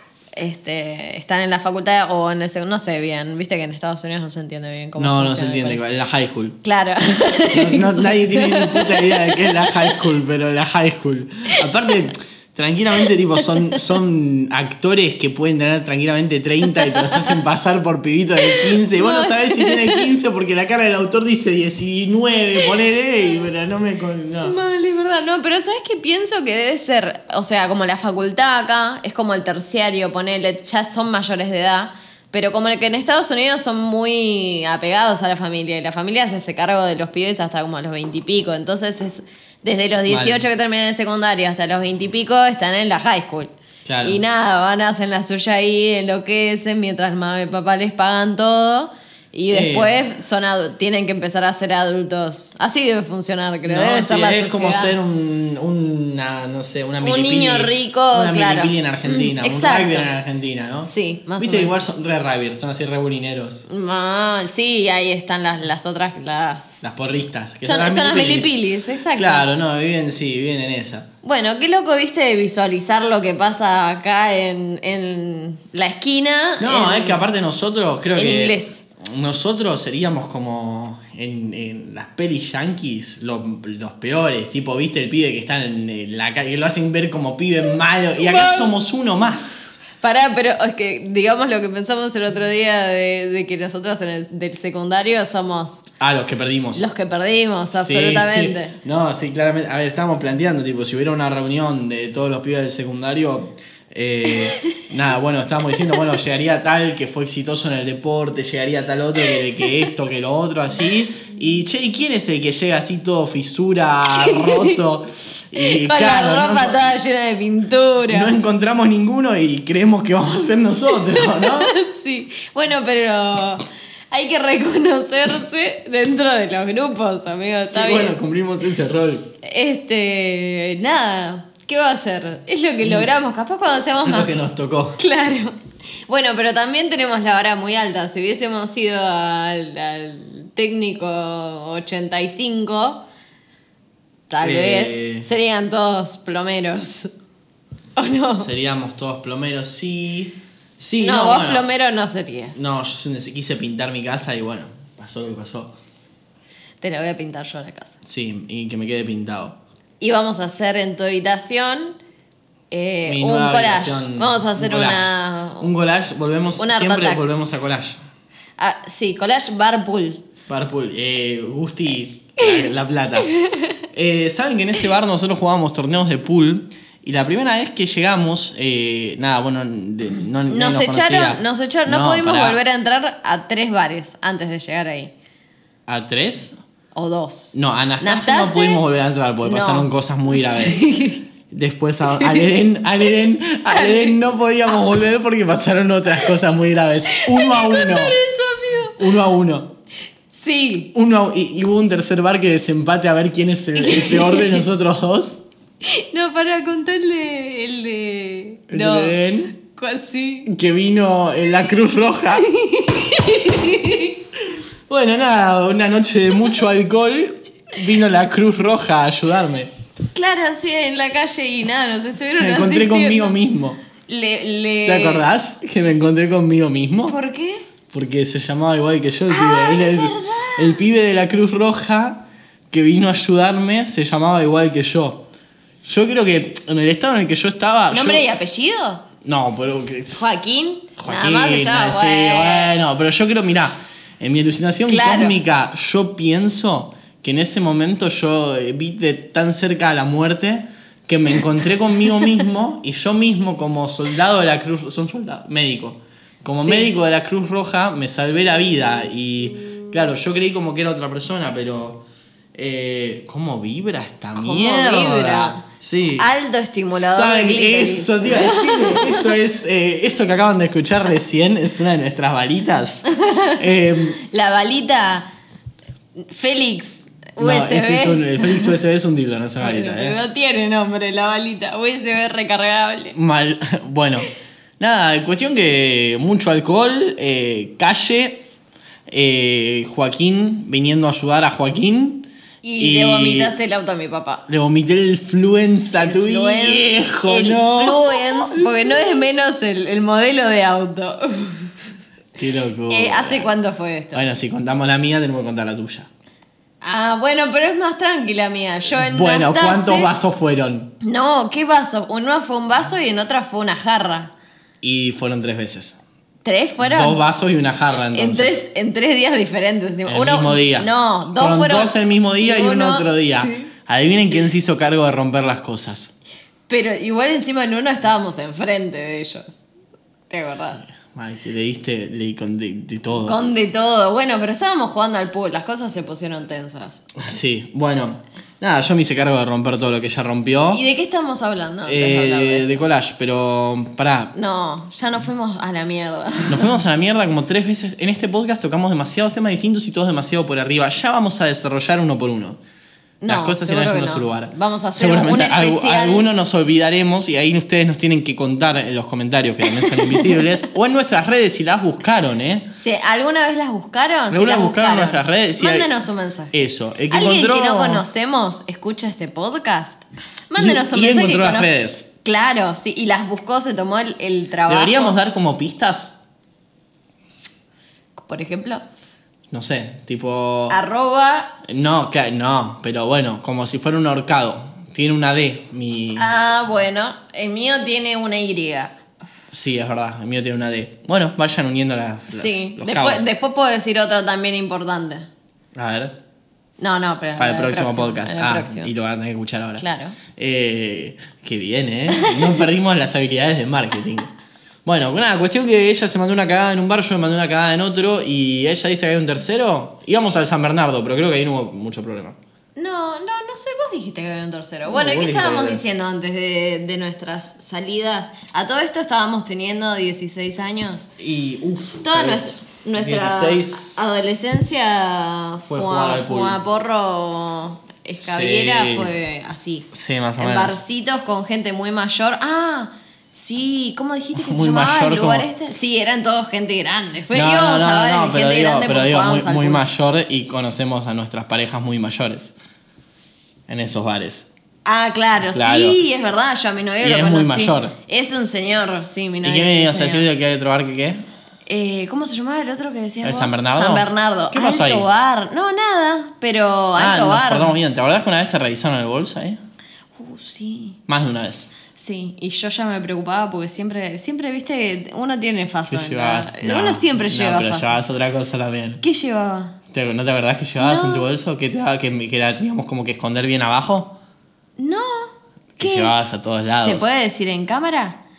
este, están en la facultad o en el segundo, no sé bien, viste que en Estados Unidos no se entiende bien cómo no, no se funciona el entiende, en la high school. colegio. Claro. No, no- nadie tiene ni puta idea de qué es la high school, pero la high school. Aparte, tranquilamente, tipo, son, son actores que pueden tener tranquilamente 30 y te los hacen pasar por pibitos de 15. Y vos no sabés si tiene 15 porque la cara del autor dice 19, ponele, y, pero no me. con- No. Mal, es verdad, no, pero ¿sabes qué pienso que debe ser? O sea, como la facultad acá, es como el terciario, ponele, ya son mayores de edad, pero como que en Estados Unidos son muy apegados a la familia y la familia se hace cargo de los pibes hasta como los veintipico, entonces es desde los 18 Mal. que terminan el secundario hasta los veintipico están en la high school. Claro. Y nada, van a hacer la suya ahí, enloquecen, mientras mamá y papá les pagan todo. Y Eh. después son adu- tienen que empezar a ser adultos. Así debe funcionar, creo. No, debe sí, ser la es como sociedad. ser un, una, no sé, una Un milipili- niño rico, Una claro. milipili en Argentina, Mm, un exacto. rugby en Argentina, ¿no? Sí, más o Viste, menos. igual son re rugby, son así re bulineros. Mal, sí, y ahí están las, las otras, las... Las porristas. que Son, son las milipilis. milipilis, exacto. Claro, no, viven, sí, viven en esa. Bueno, qué loco viste de visualizar lo que pasa acá en, en la esquina. No, en- es que aparte nosotros creo en que. inglés. nosotros seríamos como en, en las pelis yankees lo- los peores, tipo, viste el pibe que está en, en la calle, que lo hacen ver como pibe malo y acá Mal. somos uno más. Pará, pero es que digamos lo que pensamos el otro día de, de que nosotros en el, del secundario somos Ah, los que perdimos. los que perdimos, Sí, absolutamente. sí. No, sí, claramente. A ver, estábamos planteando, tipo, si hubiera una reunión de todos los pibes del secundario, eh, nada, bueno, estábamos diciendo, bueno, llegaría tal que fue exitoso en el deporte, llegaría tal otro que, que esto, que lo otro, así. Y, che, ¿y quién es el que llega así todo fisura, roto? Y, Con claro, la no- ropa toda llena de pintura. no encontramos ninguno y creemos que vamos a ser nosotros, ¿no? Sí, bueno, pero hay que reconocerse dentro de los grupos, amigo, Sí, está bien. bueno, cumplimos ese rol. Este, nada, ¿qué va a hacer? Es lo que logramos, capaz cuando seamos Mm. Lo más... que nos tocó. Claro. Bueno, pero también tenemos la vara muy alta. Si hubiésemos ido al, al técnico 85, tal Eh. vez serían todos plomeros. ¿O no? Seríamos todos plomeros, sí. Sí, no, no, vos bueno. plomero no serías. No, yo soy un des- quise pintar mi casa y bueno, pasó lo que pasó. Te la voy a pintar yo la casa. Sí, y que me quede pintado. Y vamos a hacer en tu habitación eh, Mi un nueva collage. habitación, Vamos a hacer un collage. una. Un collage, volvemos, un art siempre attack. volvemos a collage. ah, sí, collage barpool. Purple, eh, Gusti, la, la plata. Eh, Saben que en ese bar nosotros jugábamos torneos de pool y la primera vez que llegamos, eh, nada, bueno, de- no ni Nos conocía. echaron, nos echaron, no, pudimos pará. volver a entrar a tres bares antes de llegar ahí. ¿A tres? O dos. No, a Anastasia no Nastase, pudimos volver a entrar porque no. pasaron cosas muy graves. Sí. Después a, al Edén, al Edén, al Edén no podíamos volver porque pasaron otras cosas muy graves. Uno a uno. Contar eso, amigo. Uno a uno. Sí. Uno a- y, y hubo un tercer bar que desempate a ver quién es el, el peor de nosotros dos. No, para contarle el de. El no. del Edén. Casi. Que vino en la Cruz Roja. Bueno, nada, una noche de mucho alcohol. Vino la Cruz Roja a ayudarme. Claro, sí, en la calle y nada, nos estuvieron Me encontré asistiendo. conmigo mismo. Le, le... ¿Te acordás que me encontré conmigo mismo? ¿Por qué? Porque se llamaba igual que yo el Ah, pibe. Era es el, verdad. el pibe de la Cruz Roja que vino a ayudarme se llamaba igual que yo. Yo creo que en el estado en el que yo estaba. Ah, yo- ¿Nombre y apellido? No, pero. que- Joaquín. Joaquín, eh, Nada más que ya, sí, bueno. bueno, pero yo creo, mirá, en mi alucinación Claro. cósmica, yo pienso que en ese momento yo eh, vi de tan cerca a la muerte que me encontré conmigo mismo y yo mismo como soldado de la Cruz, son soldados, médico, como Sí. médico de la Cruz Roja me salvé la vida y claro, yo creí como que era otra persona, pero eh, ¿cómo vibra esta ¿Cómo mierda? vibra? Sí. Alto estimulador. ¿Saben de clítoris. eso, te iba a decir, Eso es. eh, eso que acaban de escuchar recién es una de nuestras varitas. Eh, La balita Félix USB. no, ese es un, el Félix USB es un dildo, no es una Bueno, varita, pero eh. No tiene nombre la balita. USB recargable. Mal. Bueno. Nada, cuestión que mucho alcohol, eh, calle, eh, Joaquín viniendo a ayudar a Joaquín. Y, le vomitaste el auto a mi papá. Le vomité el fluenza a tu Fluence- viejo, el ¿no? Fluence, porque no es menos el, el modelo de auto. Qué loco. Eh, ¿Hace cuánto fue esto? Bueno, si contamos la mía, tenemos que contar la tuya. Ah, bueno, pero es más tranquila mía. Yo en Bueno, Nastase- ¿cuántos vasos fueron? No, ¿qué vaso? En una fue un vaso y en otra fue una jarra. Y fueron tres veces. ¿Tres fueron? Dos vasos y una jarra, En entonces. tres, en tres días diferentes. El mismo día. No, dos fueron fueron. dos el mismo día y, uno uno- otro día. sí. Adivinen quién se hizo cargo de romper las cosas. Pero igual encima en uno estábamos enfrente de ellos. ¿Te acordás? Ay, que le diste le, con de, de todo. Con de todo. Bueno, pero estábamos jugando al pool. Las cosas se pusieron tensas. Sí, bueno. Nada, yo me hice cargo de romper todo lo que ella rompió. ¿Y de qué estamos hablando? antes de hablar de Oh. Eh, esto? de collage, pero pará. No, ya nos fuimos a la mierda. Nos fuimos a la mierda como tres veces. En este podcast tocamos demasiados temas distintos y todos demasiado por arriba. Ya vamos a desarrollar uno por uno. No, Las cosas irán seguro que yendo a no. su lugar. Vamos a hacer un algu- especial. alguno nos olvidaremos y ahí ustedes nos tienen que contar en los comentarios que también son invisibles. o en nuestras redes si las buscaron, ¿eh? Si ¿Alguna vez las buscaron? Si ¿Alguna las buscaron en nuestras redes? Si hay- Mándenos un mensaje. Eso. El que ¿Alguien encontró... que no conocemos escucha este podcast? Mándenos Y- un y mensaje. encontró y las conoz- redes. Claro, sí. Y las buscó, se tomó el, el trabajo. ¿Deberíamos dar como pistas? Por ejemplo. No sé, tipo... Ah. Arroba. No, que, no, pero bueno, como si fuera un ahorcado. Tiene una D, mi... Ah, bueno. El mío tiene una Y. Sí, es verdad, el mío tiene una D. Bueno, vayan uniendo las... las- Sí. los Después, cabos. después puedo decir otra también importante. A ver, No, no, pero. para el en próximo, podcast. en el Ah, Ah, próximo. y lo van a tener que escuchar ahora. Claro. Eh, qué bien, ¿eh? No perdimos las habilidades de marketing. Bueno, nada, cuestión que ella se mandó una cagada en un bar, yo me mandé una cagada en otro y ella dice que hay un tercero. Íbamos al San Bernardo, pero creo que ahí no hubo mucho problema. No, no, no sé, vos dijiste que había un tercero. Bueno, Uh, vos ¿y qué dijiste estábamos que- diciendo antes de, de nuestras salidas? A todo esto estábamos teniendo 16 años. Y uff. Toda nues- nuestra 16 adolescencia fue fue jugar fuma, al pool. porro escabiera, Sí. fue así. Sí, más o en menos. barcitos con gente muy mayor. Ah, sí, ¿cómo dijiste que Muy se llamaba mayor el lugar como- este? Sí, eran todos gente grande. Fue, No, no, íbamos a no, bares no, de pero gente digo, grande pero porque digo, muy, jugábamos al muy pool. mayor y conocemos a nuestras parejas muy mayores en esos bares. Ah, claro, Claro. sí, es verdad, yo a mi novio Y lo es muy conocí. mayor. Es un señor, sí, mi ¿Y novio qué me es ibas un a decir señor. de que hay otro bar que qué? Eh, ¿Cómo se llamaba el otro que decías ¿El vos? San Bernardo? San Bernardo. ¿Qué pasó Alto ahí? bar. No, nada, pero Ah, alto nos bar. portamos bien. ¿Te acordás que una vez te revisaron el bolso ahí? Uh, sí. Más de una vez. Sí, y yo ya me preocupaba porque siempre, siempre viste, uno tiene faso. ¿Qué en llevabas? la- Uno siempre no, lleva pero faso. llevabas otra cosa también. ¿Qué llevaba? ¿Te- ¿No te acordás que llevabas No. en tu bolso que, te daba- que, que la teníamos como que esconder bien abajo? No. Que ¿Qué? llevabas a todos lados. ¿Se puede decir en cámara?